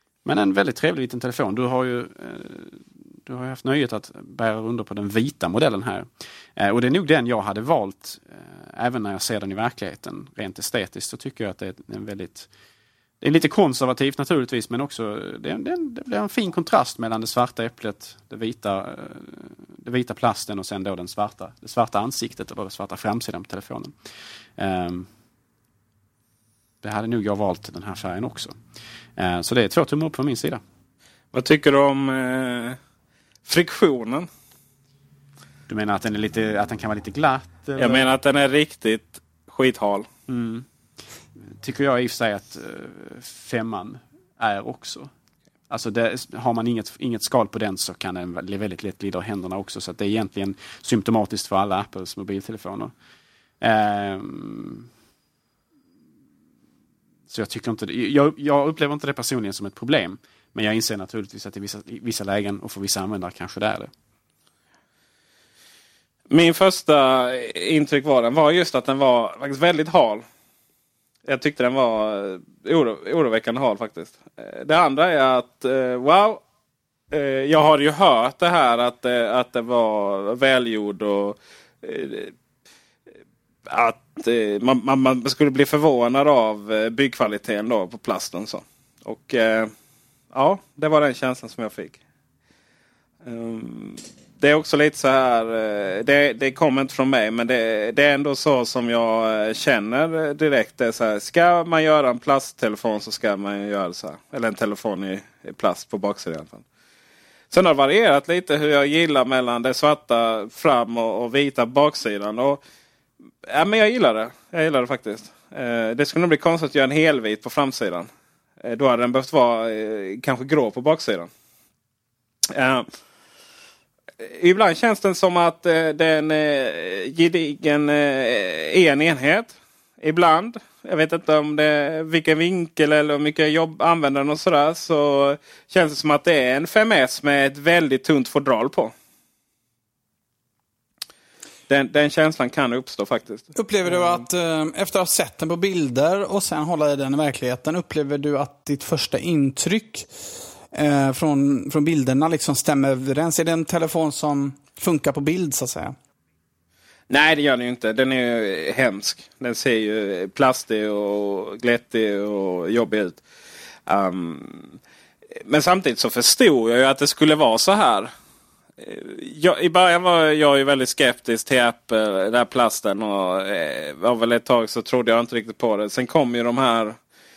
Men en väldigt trevlig liten telefon. Du har ju, eh, du har haft nöjet att bära under på den vita modellen här. Eh, och det är nog den jag hade valt eh, även när jag ser den i verkligheten. Rent estetiskt så tycker jag att det är en väldigt det är lite konservativt naturligtvis men också det, det, det blir en fin kontrast mellan det svarta äpplet, det vita, eh, det vita plasten och sen då den svarta, det svarta ansiktet eller den svarta framsidan på telefonen. Ehm, det hade nog jag valt den här färgen också. Eh, så det är två tummar upp från min sida. Vad tycker du om eh, friktionen? Du menar att den, är lite, att den kan vara lite glatt? Eller? Jag menar att den är riktigt skithal. Mm. Tycker jag i och för sig att eh, femman är också. Alltså det, har man inget, inget skal på den så kan den väldigt lätt glida ur händerna också. Så att det är egentligen symptomatiskt för alla Apples mobiltelefoner. Ehm, Så jag, tycker inte det, jag, jag upplever inte det personligen som ett problem. Men jag inser naturligtvis att i vissa, i vissa lägen och för vissa användare kanske det är det. Min första intryck var den var just att den var faktiskt väldigt hal. Jag tyckte den var eh, oro, oroväckande hal faktiskt. Eh, det andra är att eh, wow. Jag har ju hört det här att, att det var välgjord och att man, man, man, skulle bli förvånad av byggkvaliteten då på plasten. Så. Och ja, det var den känslan som jag fick. Ehm, det är också lite så här. Eh, det, det kommer inte från mig men det, det, är ändå så som jag eh, känner direkt. Det är så här, ska man göra en plasttelefon så ska man göra så här. Eller en telefon i, i plast på baksidan. i alla fall. Sen har det varierat lite hur jag gillar mellan det svarta fram och, och vita baksidan. Och, ja, men jag gillar det. Jag gillar det faktiskt. Eh, det skulle nog bli konstigt att göra en helvit på framsidan. Eh, då hade den behövt vara eh, kanske grå på baksidan. Ibland känns den som att eh, det är en eh, gedigen eh, en enhet. Ibland. Jag vet inte om det är vilken vinkel eller hur mycket jobb använder den och sådär. Så känns det som att det är en 5S med ett väldigt tunt fodral på. Den, den, känslan kan uppstå faktiskt. Upplever du att eh, efter att ha sett den på bilder och sen hålla i den i verkligheten. Upplever du att ditt första intryck eh, från, från bilderna liksom stämmer överens? Är det en telefon som funkar på bild så att säga? Nej det gör den ju inte. Den är ju hemsk. Den ser ju plastig och glättig och jobbig ut. Um, men samtidigt så förstod jag ju att det skulle vara så här. Eh, jag, I början var jag ju väldigt skeptisk till Apple, den här plasten. Och eh, var väl ett tag så trodde jag inte riktigt på det. Sen kom ju de här